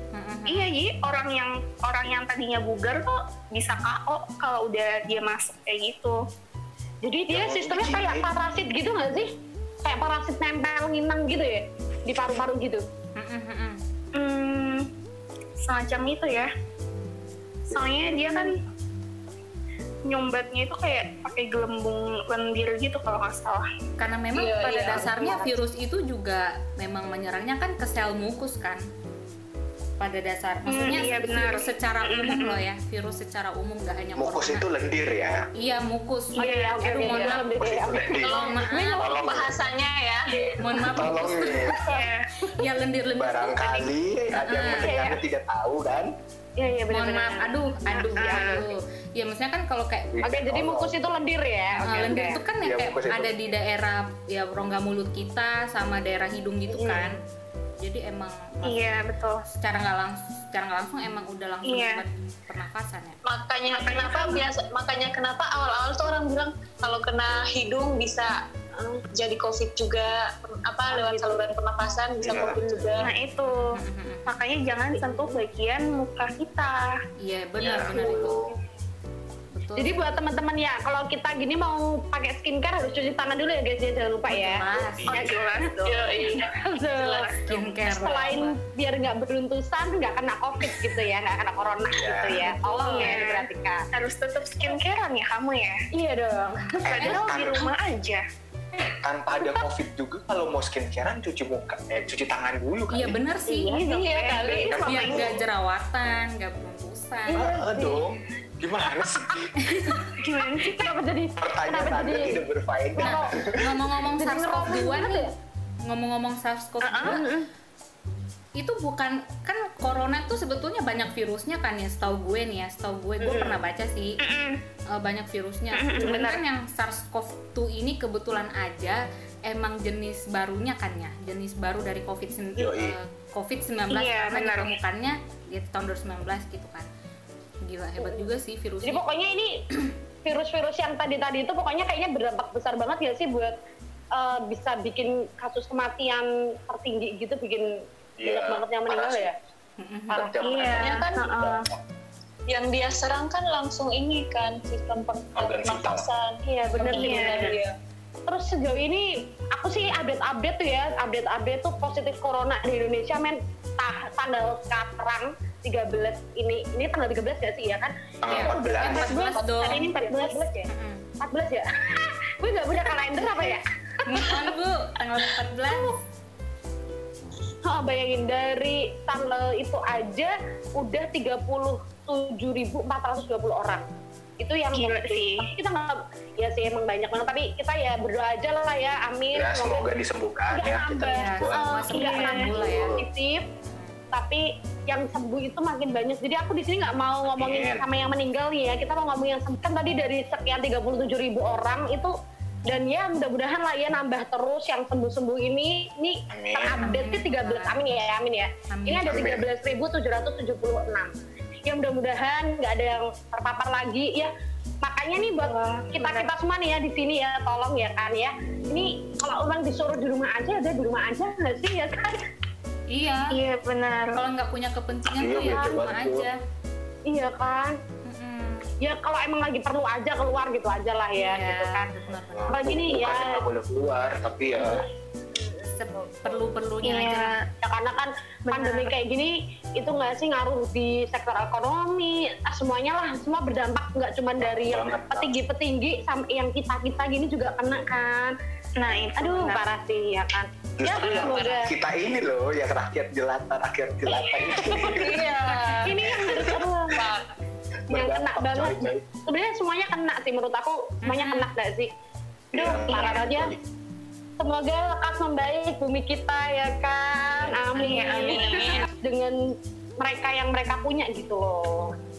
iya jadi orang yang orang yang tadinya bugar tuh bisa KO kalau udah dia masuk kayak gitu Jadi dia Kalau sistemnya di- kayak parasit gitu nggak sih? Kayak parasit nempel nginang gitu ya di paru-paru gitu. hmm, semacam itu ya soalnya dia kan nyumbatnya itu kayak pakai gelembung lendir gitu kalau nggak salah Karena memang Iya, pada iya, dasarnya virus itu juga memang menyerangnya kan ke sel mukus kan. Pada dasar, Hmm, maksudnya iya, benar. virus secara umum loh ya, virus secara umum nggak hanya Mukus corona. itu lendir ya. Iya mukus. Oh iya, iya, oke, Aduh, oke, mohon oke. Iya, maaf. Paham deh, Mukus itu oke. lendir. Tolong maaf Tolong. bahasanya ya. Mohon maaf. Tolong nih, Iya. Ya lendir-lendir. barangkali ada yang Ah, mendengarnya tidak tahu kan. Iya iya Mohon benar-benar. maaf. Aduh, aduh, Ah. aduh. Ya maksudnya kan kalau kayak Oke, jadi Tolong. mukus itu lendir ya. Nah, Oke, lendir oke. itu kan yang Iya, kayak mukus itu. ada di daerah ya rongga mulut kita sama daerah hidung gitu Iya. kan. Jadi emang iya betul secara nggak langsung secara nggak langsung emang udah langsung Iya. buat pernafasan ya. Oh. Makanya kenapa biasa makanya kenapa awal-awal tuh orang bilang kalau kena hidung bisa eh, jadi covid juga per- apa lewat saluran pernapasan bisa Iya. covid juga. nah itu makanya jangan sentuh bagian muka kita Iya benar benar itu. Betul. Jadi buat teman-teman ya, kalau kita gini mau pakai skincare harus cuci tangan dulu ya guys, ya, jangan lupa ya. Mas, ya jelas dong Yoi. Betul. skincare Selain biar nggak beruntusan, nggak kena covid gitu ya, nggak kena corona gitu ya. Tolong ya Iya. diperhatikan. harus tetap skincarean ya kamu ya Iya dong. padahal di tanpa- rumah aja tanpa ada covid juga kalau mau skincarean cuci muka eh cuci tangan dulu kan Iya benar sih. Iya, iya kali. Iya, Biar iya. nggak jerawatan, nggak beruntusan. Iya, dong gimana sih gimana sih Kenapa jadi pertanyaan Kenapa anda jadi- tidak berfaedah kalau Nah, Ngomong-ngomong jadi SARS-CoV-2 ngerokok banget nih, ya? ngomong-ngomong SARS-CoV-2 itu bukan kan corona tuh sebetulnya banyak virusnya kan ya setahu gue nih ya setahu gue gue pernah baca sih eh, banyak virusnya cuman kan yang SARS-CoV-2 ini kebetulan aja emang jenis barunya kan ya jenis baru dari COVID Yoi. eh, COVID-19 Iya, karena benar. ditemukannya di tahun 2019 gitu kan gila hebat juga sih Jadi virusnya pokoknya ini virus-virus yang tadi-tadi itu pokoknya kayaknya berdampak besar banget ya sih buat eh, bisa bikin kasus kematian tertinggi gitu, bikin banyak Iya, banget yang meninggal parah sih. ya. Parah. Iya. Ya kan Heeh. yang dia serang kan langsung ini kan sistem per- Organ vital. pernapasan. Iya bener Iya, nih. iya. Terus sejauh ini aku sih update-update tuh ya, update-update tuh positif corona di Indonesia men Ta- tanggal sekarang 13 ini ini tanggal 13 gak sih ya kan? tanggal Ya, 14 14 dong Hari ini 14, ya? Mm-mm. 14 ya? Gue gak punya kalender apa ya? Move on, bu tanggal 14 Oh, bayangin dari tanggal itu aja udah 37.420 orang. Itu yang Gila positif. sih. Tapi kita nggak ya sih emang banyak banget tapi kita ya berdoa aja lah ya. Amin. ya Semoga semoga disembuhkan nggak ya kita nambah semua. Iya, eh, Masuk nggak ke nambah bulan ya. positif tapi yang sembuh itu makin banyak jadi aku di sini nggak mau ngomongin Amin. sama yang meninggal nih ya kita mau ngomongin yang sembuh kan tadi dari sekian 37.000 ribu orang itu dan ya mudah-mudahan lah ya nambah terus yang sembuh-sembuh ini ini Amin. terupdate sih 13 amin ya amin ya Amin. ini ada Amin. 13.776 ya mudah-mudahan nggak ada yang terpapar lagi ya makanya nih buat kita kita semua nih ya di sini ya tolong ya kan ya ini kalau orang disuruh di rumah aja ada di rumah aja nggak sih ya kan iya iya benar kalau nggak punya kepentingan Iya, tuh ya bener rumah banget, Bu. aja iya kan Mm-mm. ya kalau emang lagi perlu aja keluar gitu aja lah ya Iya, gitu kan bener-bener. Nah, Apalagi nih, bukannya ya. Iya, nggak boleh keluar tapi ya Se- perlu-perlunya aja lah. iya ya karena kan pandemi kayak gini itu nggak sih ngaruh di sektor ekonomi ah, semuanya lah semua berdampak nggak cuma dari yang Banget, Kak. petinggi-petinggi sampai yang kita-kita gini juga kena kan nah itu aduh benar. parah sih ya kan ya justru yang semoga kita ini loh yang rakyat jelata rakyat jelata ini Iya. ini yang harus aduh, Pak. yang kena berdampak, banget coy. sebenarnya semuanya kena sih menurut aku semuanya kena gak sih Duh, Iya. parah banget ya. Semoga lekas membaik bumi kita ya kan. Amin. Amin, amin, amin. Dengan mereka yang mereka punya gitu loh.